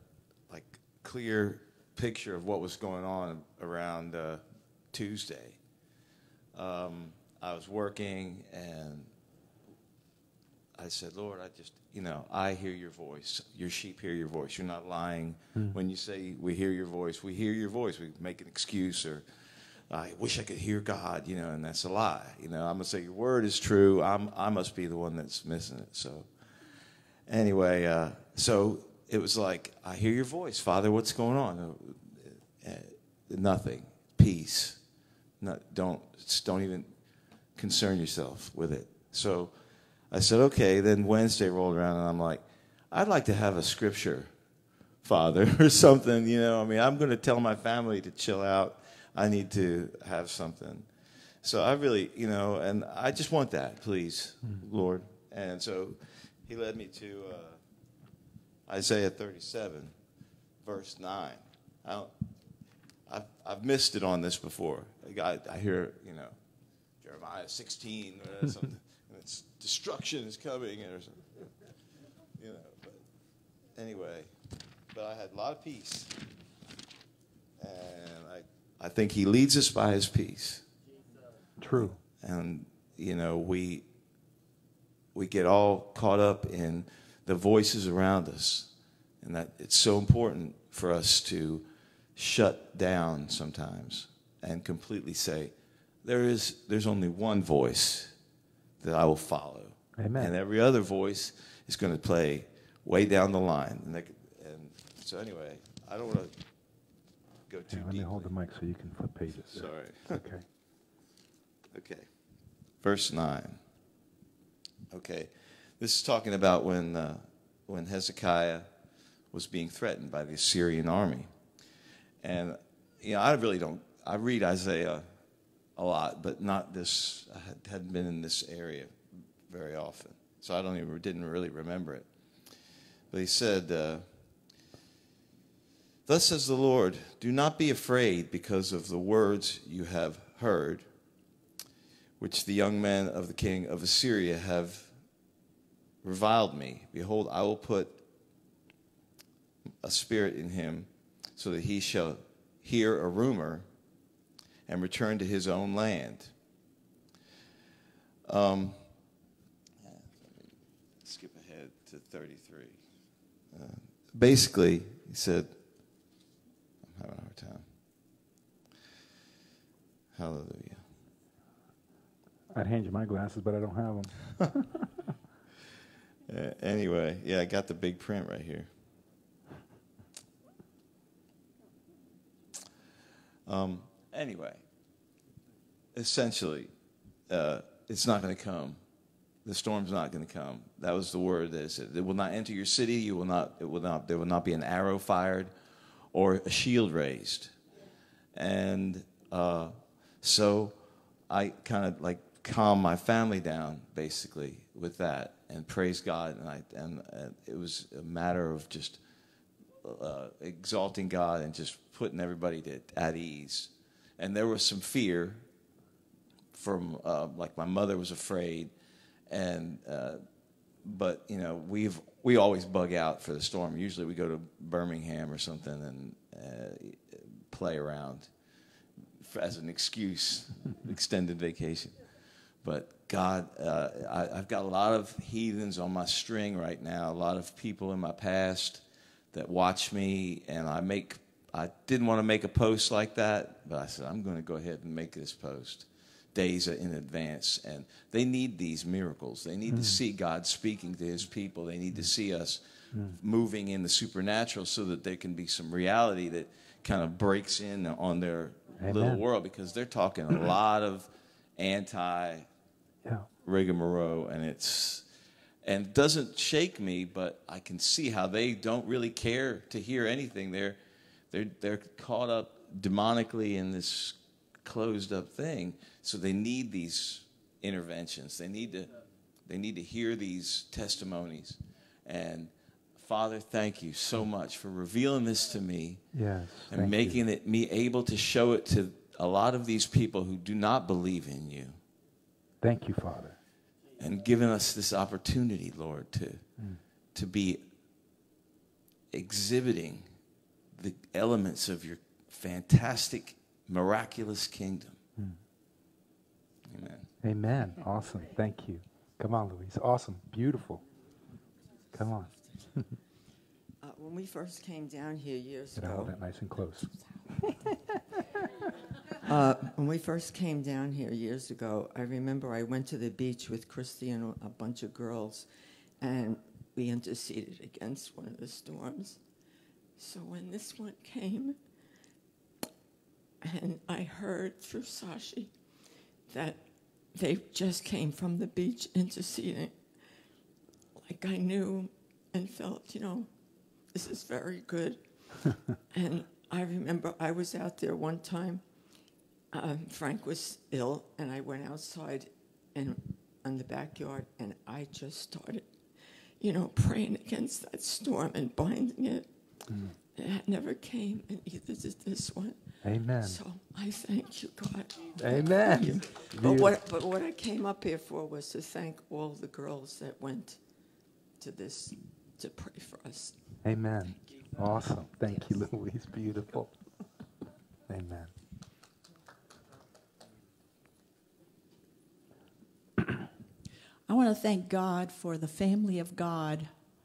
like clear picture of what was going on around uh, Tuesday. Um, I was working and I said, Lord, I just, you know, I hear your voice. Your sheep hear your voice. You're not lying. Mm. When you say we hear your voice, we hear your voice. We make an excuse or I wish I could hear God, you know, and that's a lie. You know, I'm gonna say your word is true. I'm I must be the one that's missing it. So anyway, uh, so it was like I hear your voice, Father. What's going on? Uh, nothing. Peace. Not, don't don't even concern yourself with it. So I said, okay. Then Wednesday rolled around, and I'm like, I'd like to have a scripture, Father, or something. You know, I mean, I'm going to tell my family to chill out. I need to have something. So I really, you know, and I just want that, please, mm-hmm. Lord. And so he led me to uh, Isaiah 37, verse 9. I have I've missed it on this before. I, I hear, you know, Jeremiah 16 or something it's destruction is coming, or you know. But anyway, but I had a lot of peace, and I I think He leads us by His peace. True. And you know we we get all caught up in the voices around us, and that it's so important for us to shut down sometimes and completely say there is there's only one voice that I will follow. Amen. And every other voice is going to play way down the line. And, they, and so, anyway, I don't want to go too yeah, Let me hold the mic so you can flip pages. Sorry. okay. Okay. Verse 9. Okay. This is talking about when, uh, when Hezekiah was being threatened by the Assyrian army. And, you know, I really don't, I read Isaiah a lot, but not this. I hadn't been in this area very often, so I don't even didn't really remember it. But he said, uh, "Thus says the Lord: Do not be afraid because of the words you have heard, which the young men of the king of Assyria have reviled me. Behold, I will put a spirit in him, so that he shall hear a rumor." and return to his own land. Um, skip ahead to 33. Uh, basically, he said, I'm having a hard time. Hallelujah. I'd hand you my glasses, but I don't have them. uh, anyway, yeah, I got the big print right here. Um, Anyway, essentially, uh, it's not going to come the storm's not going to come. That was the word that said. It will not enter your city. You will not. It will not. There will not be an arrow fired, or a shield raised. And uh, so, I kind of like calm my family down basically with that, and praise God. And I and, and it was a matter of just uh, exalting God and just putting everybody to, at ease. And there was some fear from uh, like my mother was afraid, and uh, but you know we've we always bug out for the storm. Usually we go to Birmingham or something and uh, play around as an excuse, extended vacation. But God, uh, I, I've got a lot of heathens on my string right now. A lot of people in my past that watch me, and I make. I didn't want to make a post like that, but I said I'm going to go ahead and make this post days in advance. And they need these miracles. They need mm. to see God speaking to his people. They need to see us mm. moving in the supernatural so that there can be some reality that kind of breaks in on their Amen. little world because they're talking a lot of anti yeah. rigmarole and it's and doesn't shake me but i can see how they don't really care to hear anything they're they're they're caught up demonically in this closed up thing. So they need these interventions. They need to they need to hear these testimonies. And Father, thank you so much for revealing this to me. Yes. And making you. it me able to show it to a lot of these people who do not believe in you. Thank you, Father. And giving us this opportunity, Lord, to mm. to be exhibiting the elements of your fantastic miraculous kingdom. Hmm. Amen. Amen. Awesome. Thank you. Come on, Louise. Awesome. Beautiful. Come on. uh, when we first came down here years Get ago. Hold that nice and close. uh, when we first came down here years ago, I remember I went to the beach with Christy and a bunch of girls, and we interceded against one of the storms. So when this one came, and I heard through Sashi that they just came from the beach interceding. Like I knew and felt, you know, this is very good. and I remember I was out there one time. Um, Frank was ill, and I went outside and in the backyard, and I just started, you know, praying against that storm and binding it. Mm. That never came, and either did this one. Amen. So I thank you, God. Amen. You. But what, but what I came up here for was to thank all the girls that went to this to pray for us. Amen. Thank awesome. Thank yes. you, Louise. Beautiful. Amen. I want to thank God for the family of God